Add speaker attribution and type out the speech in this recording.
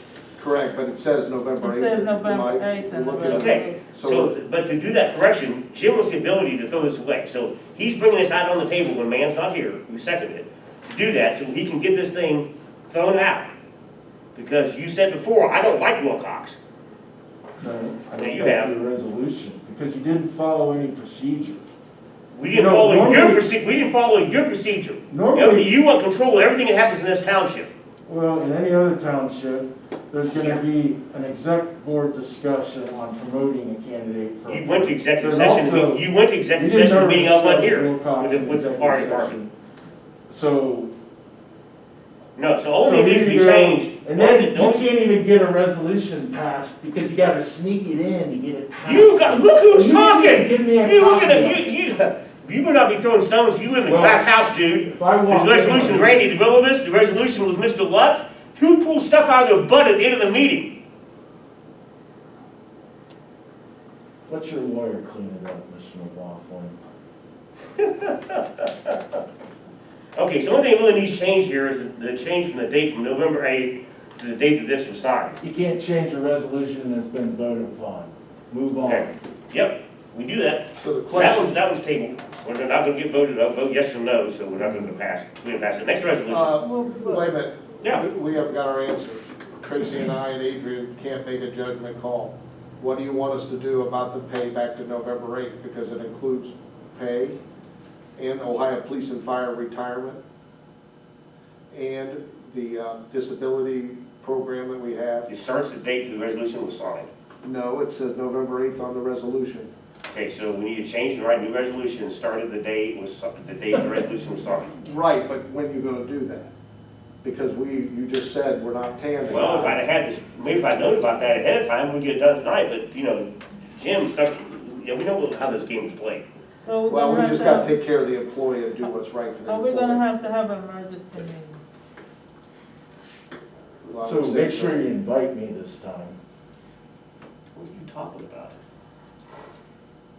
Speaker 1: Correct, but it says November
Speaker 2: It
Speaker 1: eighth.
Speaker 2: says November eighth and November
Speaker 3: Okay.
Speaker 2: eighth.
Speaker 3: so, but to do that correction, Jim wants the ability to throw this away. So he's bringing this out on the table when man's not here, who seconded it, to do that so he can get this thing thrown out. Because you said before, I don't like Wilcox.
Speaker 4: No, I
Speaker 3: Yeah,
Speaker 4: don't
Speaker 3: you
Speaker 4: like
Speaker 3: have.
Speaker 4: the resolution, because you didn't follow any procedure.
Speaker 3: We didn't
Speaker 4: No,
Speaker 3: follow your
Speaker 4: normally-
Speaker 3: proce, we didn't follow your procedure.
Speaker 4: Normally-
Speaker 3: You want control of everything that happens in this township.
Speaker 4: Well, in any other township, there's gonna be an exec board discussion on promoting a candidate for.
Speaker 3: You went to
Speaker 4: There's
Speaker 3: executive session,
Speaker 4: also-
Speaker 3: you went to
Speaker 4: You
Speaker 3: executive
Speaker 4: didn't
Speaker 3: session
Speaker 4: ever
Speaker 3: meeting on one
Speaker 4: discuss
Speaker 3: here
Speaker 4: Wilcox
Speaker 3: with the,
Speaker 4: in
Speaker 3: with the
Speaker 4: executive
Speaker 3: fire
Speaker 4: session.
Speaker 3: department.
Speaker 4: So.
Speaker 3: No, so
Speaker 4: so
Speaker 3: only needs
Speaker 4: here
Speaker 3: to be
Speaker 4: you go.
Speaker 3: changed.
Speaker 4: And then you
Speaker 3: Don't-
Speaker 4: can't even get a resolution passed because you gotta sneak it in to get it passed.
Speaker 3: You got, look who's
Speaker 4: You didn't even
Speaker 3: talking!
Speaker 4: give me a
Speaker 3: You looking
Speaker 4: copy of
Speaker 3: at,
Speaker 4: it.
Speaker 3: you, you, you better not be throwing stones, you live in a
Speaker 4: Well,
Speaker 3: glass house, dude.
Speaker 4: If I
Speaker 3: The
Speaker 4: walked in-
Speaker 3: resolution, Randy developed this, the resolution was Mr. Lutz, who pulled stuff out of their butt at the end of the meeting?
Speaker 4: Let your lawyer clean it up, Mr. McLaughlin.
Speaker 3: Okay, so the only thing that really needs change here is the- the change from the date from November eighth to the date that this was signed.
Speaker 4: You can't change a resolution that's been voted upon. Move
Speaker 3: Okay,
Speaker 4: on.
Speaker 3: yep, we do that.
Speaker 1: So the
Speaker 3: So that
Speaker 1: question,
Speaker 3: one's, that one's tabled, we're not gonna get voted, on. vote yes or no, so we're not gonna pass, we didn't pass it. Next resolution,
Speaker 1: uh, wait a minute.
Speaker 3: Yeah.
Speaker 1: We- We haven't got our answer. Tracy and I and Adrian can't make a judgment call. What do you want us to do about the pay back to November eighth? Because it includes pay and Ohio Police and Fire retirement and the uh, disability program that we have.
Speaker 3: it starts the date that the resolution was signed.
Speaker 1: No, it says November eighth on the resolution.
Speaker 3: Okay, so we need to change the right new resolution and start at the day it was, si- the date the resolution was signed.
Speaker 1: Right, but when you gonna do that? Because we, you just said we're not paying the
Speaker 3: Well, if
Speaker 1: guy.
Speaker 3: I'd have had this, maybe if I'd known about that ahead of time, we'd get it done tonight, but, you know, Jim stuck, yeah, we know how this game is played.
Speaker 2: So we're
Speaker 1: Well,
Speaker 2: gonna
Speaker 1: we
Speaker 2: have
Speaker 1: just
Speaker 2: to
Speaker 1: gotta
Speaker 2: have-
Speaker 1: take care of the employee and do what's right for the
Speaker 2: Are
Speaker 1: employee.
Speaker 2: we gonna have to have an emergency meeting?
Speaker 1: Well, I
Speaker 4: So
Speaker 1: would say
Speaker 4: make sure you invite me this time.
Speaker 3: What are you talking about?